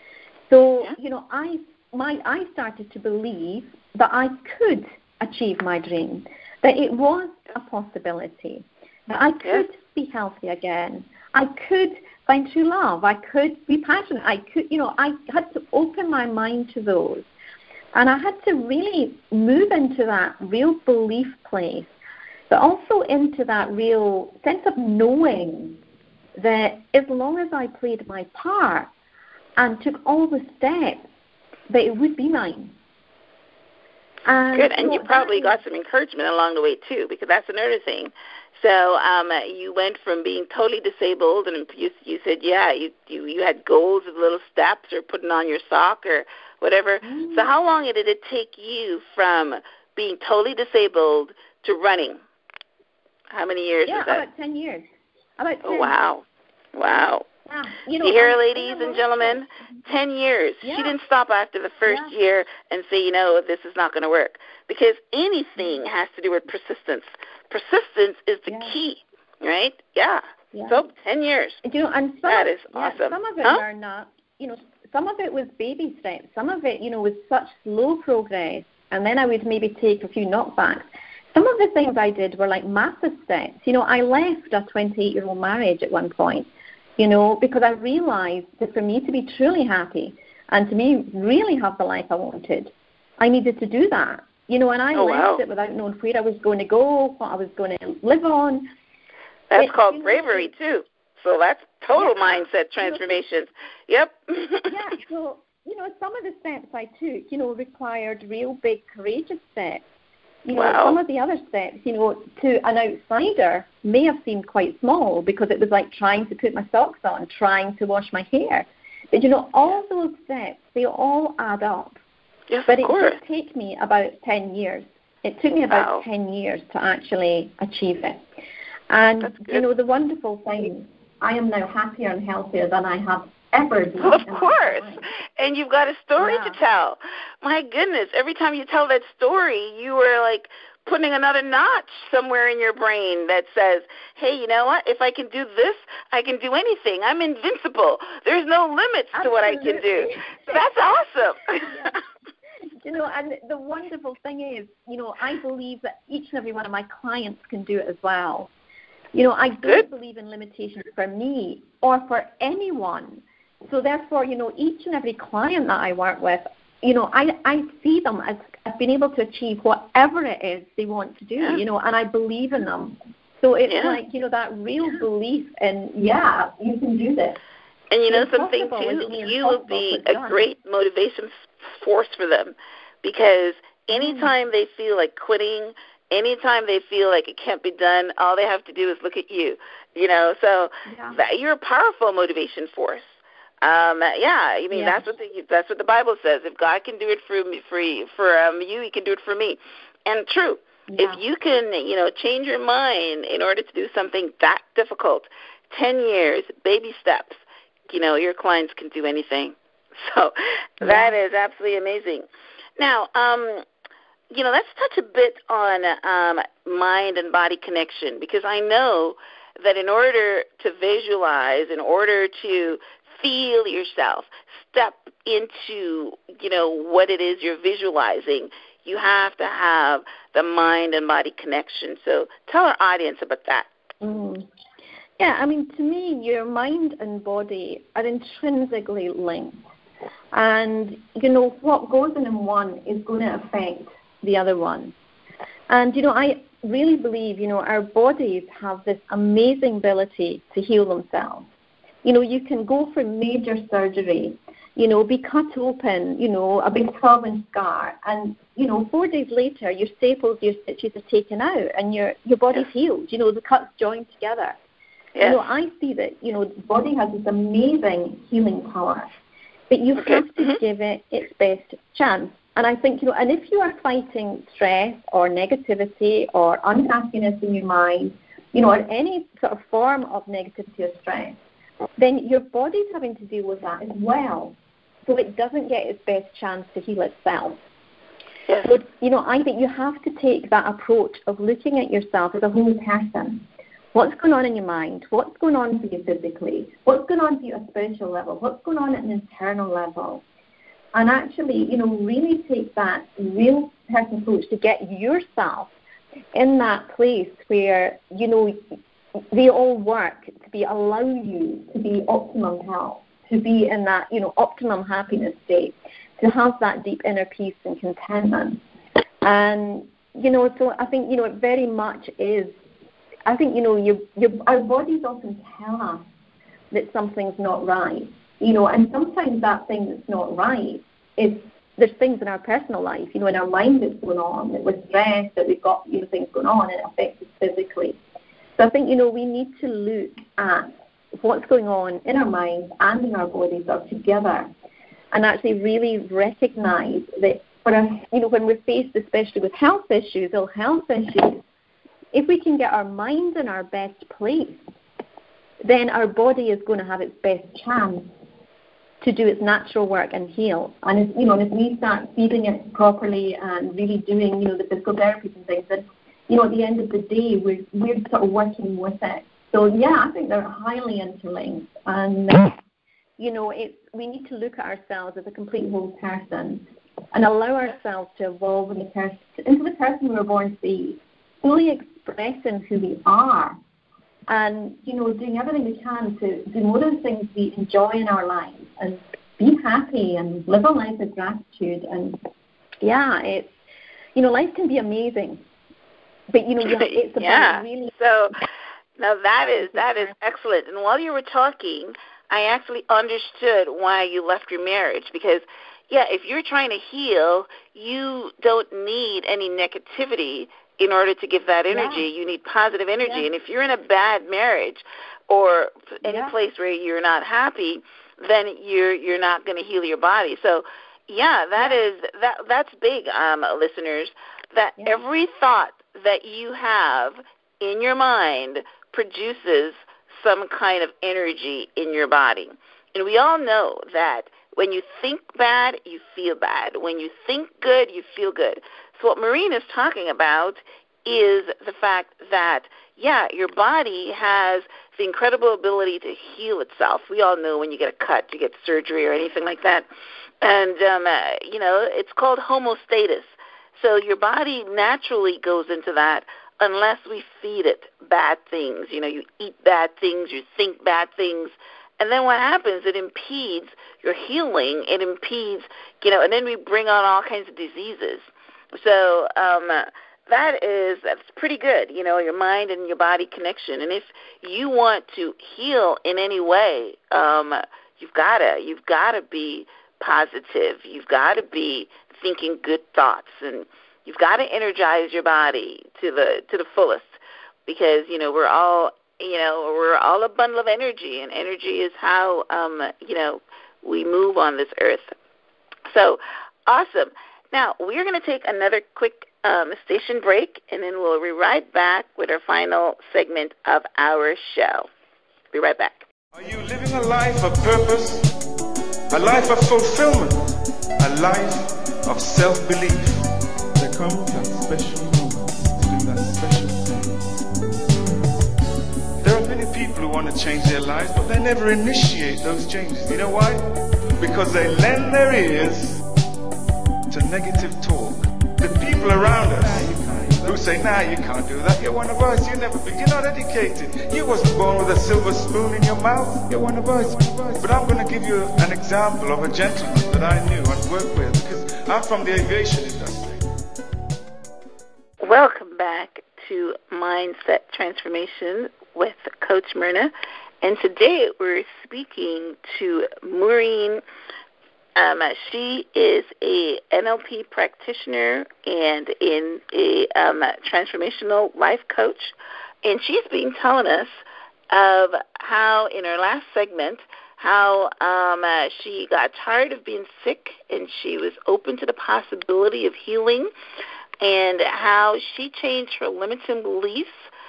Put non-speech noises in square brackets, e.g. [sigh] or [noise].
So, yeah. you know, I my I started to believe that I could achieve my dream, that it was a possibility, that I could yeah. be healthy again, I could find true love, I could be passionate, I could, you know, I had to open my mind to those. And I had to really move into that real belief place but also into that real sense of knowing that as long as I played my part and took all the steps, that it would be mine. And Good, and you probably got some encouragement along the way too, because that's another thing. So um, you went from being totally disabled, and you, you said, yeah, you, you you had goals of little steps or putting on your sock or whatever. Mm-hmm. So how long did it take you from being totally disabled to running? How many years yeah, is that? about 10 years. About 10. Oh, wow. Wow. Yeah. You, know, you hear, ladies and gentlemen? Mhm. Ten years. Yeah. She didn't stop after the first yeah. year and say, you know, this is not going to work. Because anything mm-hmm. has to do with persistence. Persistence is the yeah. key, right? Yeah. yeah. So ten years. You know, and some that is awesome. some of it huh? are not. You know, some of it was baby steps. Some of it, you know, was such slow progress, and then I would maybe take a few knockbacks some of the things I did were like massive steps. You know, I left a 28 year old marriage at one point, you know, because I realized that for me to be truly happy and to me really have the life I wanted, I needed to do that. You know, and I oh, left wow. it without knowing where I was going to go, what I was going to live on. That's it, called bravery too. So that's total yeah. mindset transformation. Yep. [laughs] yeah. So you know, some of the steps I took, you know, required real big courageous steps you know, wow. some of the other steps, you know, to an outsider may have seemed quite small because it was like trying to put my socks on, trying to wash my hair. But you know, all those steps, they all add up. Yes, but it course. did take me about 10 years. It took me about wow. 10 years to actually achieve it. And, you know, the wonderful thing, I am now happier and healthier than I have ever Of course. And you've got a story yeah. to tell. My goodness, every time you tell that story, you are like putting another notch somewhere in your brain that says, "Hey, you know what? If I can do this, I can do anything. I'm invincible. There's no limits Absolutely. to what I can do." That's awesome. yeah. You know, and the wonderful thing is, you know, I believe that each and every one of my clients can do it as well. You know, I don't Good. believe in limitations for me or for anyone so therefore, you know, each and every client that I work with, you know, I I see them as, as being able to achieve whatever it is they want to do, yeah. you know, and I believe in them. So it's yeah. like, you know, that real belief in yeah, you can do this. And you know something too, you will be a great motivation force for them because anytime mm. they feel like quitting, anytime they feel like it can't be done, all they have to do is look at you. You know, so yeah. that, you're a powerful motivation force. Um, yeah, I mean yeah. that's what the that's what the Bible says. If God can do it for me, for for um, you, He can do it for me. And true, yeah. if you can, you know, change your mind in order to do something that difficult, ten years, baby steps, you know, your clients can do anything. [laughs] So yeah. that is absolutely amazing. Now, um, you know, let's touch a bit on um, mind and body connection because I know that in order to visualize, in order to feel yourself, step into, you know, what it is you're visualizing. You have to have the mind and body connection. So tell our audience about that. Mm. Yeah, I mean, to me, your mind and body are intrinsically linked. And, you know, what goes in in one is going to affect the other one. And, you know, I really believe, you know, our bodies have this amazing ability to heal themselves. You know, you can go for major surgery, you know, be cut open, you know, a big 12 inch scar, and, you know, four days later, your staples, your stitches are taken out, and your, your body's healed. You know, the cuts joined together. Yes. You know, I see that, you know, the body has this amazing healing power, but you okay. have to mm-hmm. give it its best chance. And I think, you know, and if you are fighting stress or negativity or unhappiness in your mind, you know, or any sort of form of negativity or stress, then your body's having to deal with that as well. So it doesn't get its best chance to heal itself. Yes. So, you know, I think you have to take that approach of looking at yourself as a whole person. What's going on in your mind? What's going on for you physically? What's going on for you at a spiritual level? What's going on at an internal level? And actually, you know, really take that real person approach to get yourself in that place where, you know, they all work to be allow you to be optimum health, to be in that, you know, optimum happiness state, to have that deep inner peace and contentment. And, you know, so I think, you know, it very much is I think you know your your our bodies often tell us that something's not right, you know, and sometimes that thing that's not right is there's things in our personal life, you know, in our mind that's going on, that we're stressed, that we've got you know things going on, and it affects us physically. So I think you know we need to look at what's going on in our minds and in our bodies are together, and actually really recognise that for us, you know, when we're faced especially with health issues, ill health issues, if we can get our mind in our best place, then our body is going to have its best chance to do its natural work and heal. And if, you know, if we start feeding it properly and really doing, you know, the physical therapies and things, then, you know, at the end of the day, we're we're sort of working with it. So yeah, I think they're highly interlinked, and you know, it's we need to look at ourselves as a complete whole person and allow ourselves to evolve in the person, into the person we were born to be, fully expressing who we are and, you know, doing everything we can to do more of the things we enjoy in our lives and be happy and live a life of gratitude. And, yeah, it's, you know, life can be amazing. But, you know, you, it's about yeah. really... So, now that is, that is excellent. And while you were talking, I actually understood why you left your marriage because yeah, if you're trying to heal, you don't need any negativity in order to give that energy. Yeah. You need positive energy. Yeah. And if you're in a bad marriage or any yeah. place where you're not happy, then you're you're not going to heal your body. So, yeah, that is that that's big, um, listeners. That every thought that you have in your mind produces some kind of energy in your body. And we all know that when you think bad, you feel bad. When you think good, you feel good. So what Maureen is talking about is the fact that yeah, your body has the incredible ability to heal itself. We all know when you get a cut, you get surgery or anything like that, and um, uh, you know it's called homeostasis. So your body naturally goes into that unless we feed it bad things. You know, you eat bad things, you think bad things, and then what happens? It impedes your healing. It impedes, you know, and then we bring on all kinds of diseases. So um, that is that's pretty good. You know, your mind and your body connection. And if you want to heal in any way, um, you've gotta you've gotta be positive. You've got to be thinking good thoughts, and you've got to energize your body to the to the fullest. Because you know we're all you know we're all a bundle of energy, and energy is how um, you know we move on this earth. So awesome. Now, we're going to take another quick um, station break, and then we'll be right back with our final segment of our show. Be right back. Are you living a life of purpose, a life of fulfillment, a life of self belief? There comes that special moment to do that special thing. There are many people who want to change their lives, but they never initiate those changes. You know why? Because they lend their ears to negative talk. The people around us who say, nah, you can't do that. You're one of us. You never be. You're not educated. You wasn't born with a silver spoon in your mouth. You're one of us. But I'm going to give you an example of a gentleman that I knew and worked with because I'm from the aviation industry. Welcome back to Mindset Transformation with Coach Myrna. And today we're speaking to Maureen. Um, she is a NLP practitioner and in a um, transformational life coach. And she's been telling us of how, in her last segment, how um, uh, she got tired of being sick and she was open to the possibility of healing, and how she changed her limiting beliefs